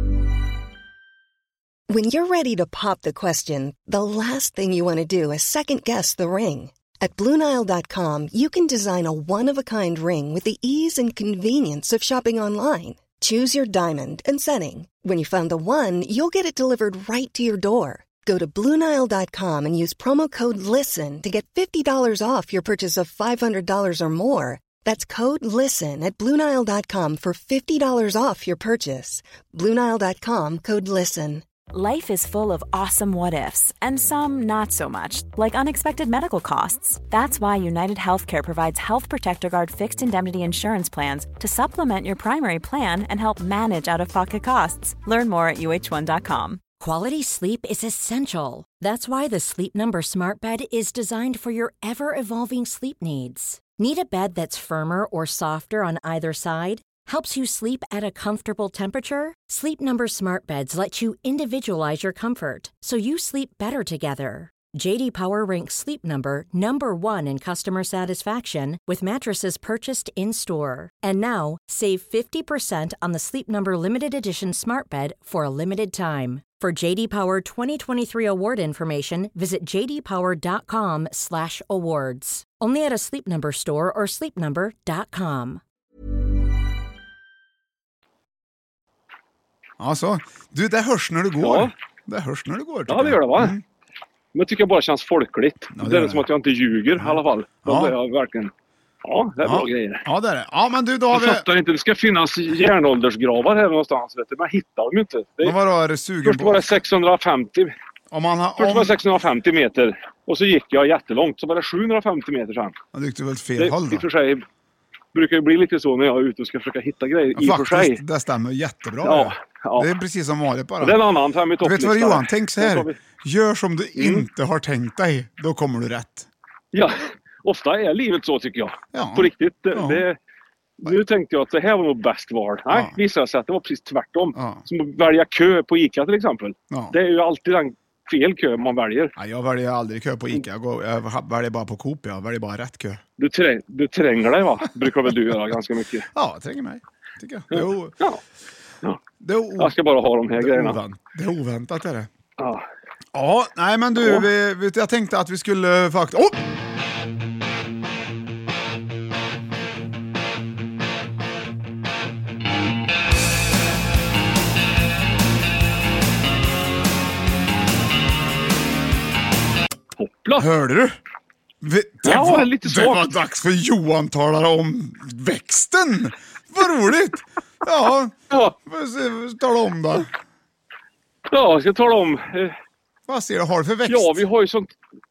When you're ready to pop the question, the last thing you want to do is second guess the ring. At Bluenile.com, you can design a one of a kind ring with the ease and convenience of shopping online. Choose your diamond and setting. When you find the one, you'll get it delivered right to your door. Go to Bluenile.com and use promo code LISTEN to get $50 off your purchase of $500 or more. That's code LISTEN at Bluenile.com for $50 off your purchase. Bluenile.com code LISTEN. Life is full of awesome what ifs and some not so much, like unexpected medical costs. That's why United Healthcare provides Health Protector Guard fixed indemnity insurance plans to supplement your primary plan and help manage out of pocket costs. Learn more at uh1.com. Quality sleep is essential. That's why the Sleep Number Smart Bed is designed for your ever evolving sleep needs. Need a bed that's firmer or softer on either side? Helps you sleep at a comfortable temperature? Sleep Number Smart Beds let you individualize your comfort so you sleep better together. JD Power ranks Sleep Number number 1 in customer satisfaction with mattresses purchased in-store. And now, save 50% on the Sleep Number limited edition Smart Bed for a limited time. For JD Power 2023 award information, visit jdpower.com/awards. Only at a Sleep Number store or sleepnumber.com. Ja, så. Du, det hörs när du går. Ja. Det hörs när du går. Ja, tycker det gör det va? Mm. Men jag tycker jag bara känns folkligt. det det gör är det. som att jag inte ljuger i alla fall. Då Ja. blir jag verkligen... Ja, det är bra grejer. Ja, det är det. Ja, men du, då har Jag vi... fattar inte. Det ska finnas järnåldersgravar här någonstans vet du. Men jag hittar dem inte. Det Men är, vadå, är du sugen först på... var det 650 Om man har... Först var Om... det 650 meter och så gick jag jättelångt. Så var det 750 meter sen. Han gick väl åt fel Det håll i och då? för sig brukar ju bli lite så när jag är ute och ska försöka hitta grejer. I och för sig. Faktiskt, det stämmer jättebra. Ja, ja. Det är precis som vanligt bara. Det är en annan fem Du i vet topplistan. vad Johan, tänk så Då tar vi- Mm. här. Gör som du inte har tänkt dig, då kommer du rätt. Ja, ofta är livet så tycker jag. Ja. På riktigt. Det, Ja. det, nu tänkte jag att det här var nog bäst val. Nej, Ja. visade sig att det var precis tvärtom. Ja. Som att välja kö på ICA till exempel. Ja. Det är ju alltid den fel kö man väljer. Nej, jag väljer aldrig kö på Ica. Jag, går, jag väljer bara på Coop. Jag väljer bara rätt kö. Du, träng, du tränger dig va? Brukar väl du göra ganska mycket. Ja, jag tränger mig. Tycker jag. Det är, o... Ja, det är, o... jag ska bara ha de här det är, grejerna. ovänt... det är oväntat. Är det. Ja. Ja, nej men du, vi, vi, jag tänkte att vi skulle faktiskt... Oh! Hoppla! Hörde du? Vi, det, Ja, var, lite det var svagt. dags för Johan talar om växten. Vad roligt! Ja, Ja, får se, får se, tala om då. ja, jag ska tala om. eh, Vad ser du har du för växt? Ja, vi har ju sånt...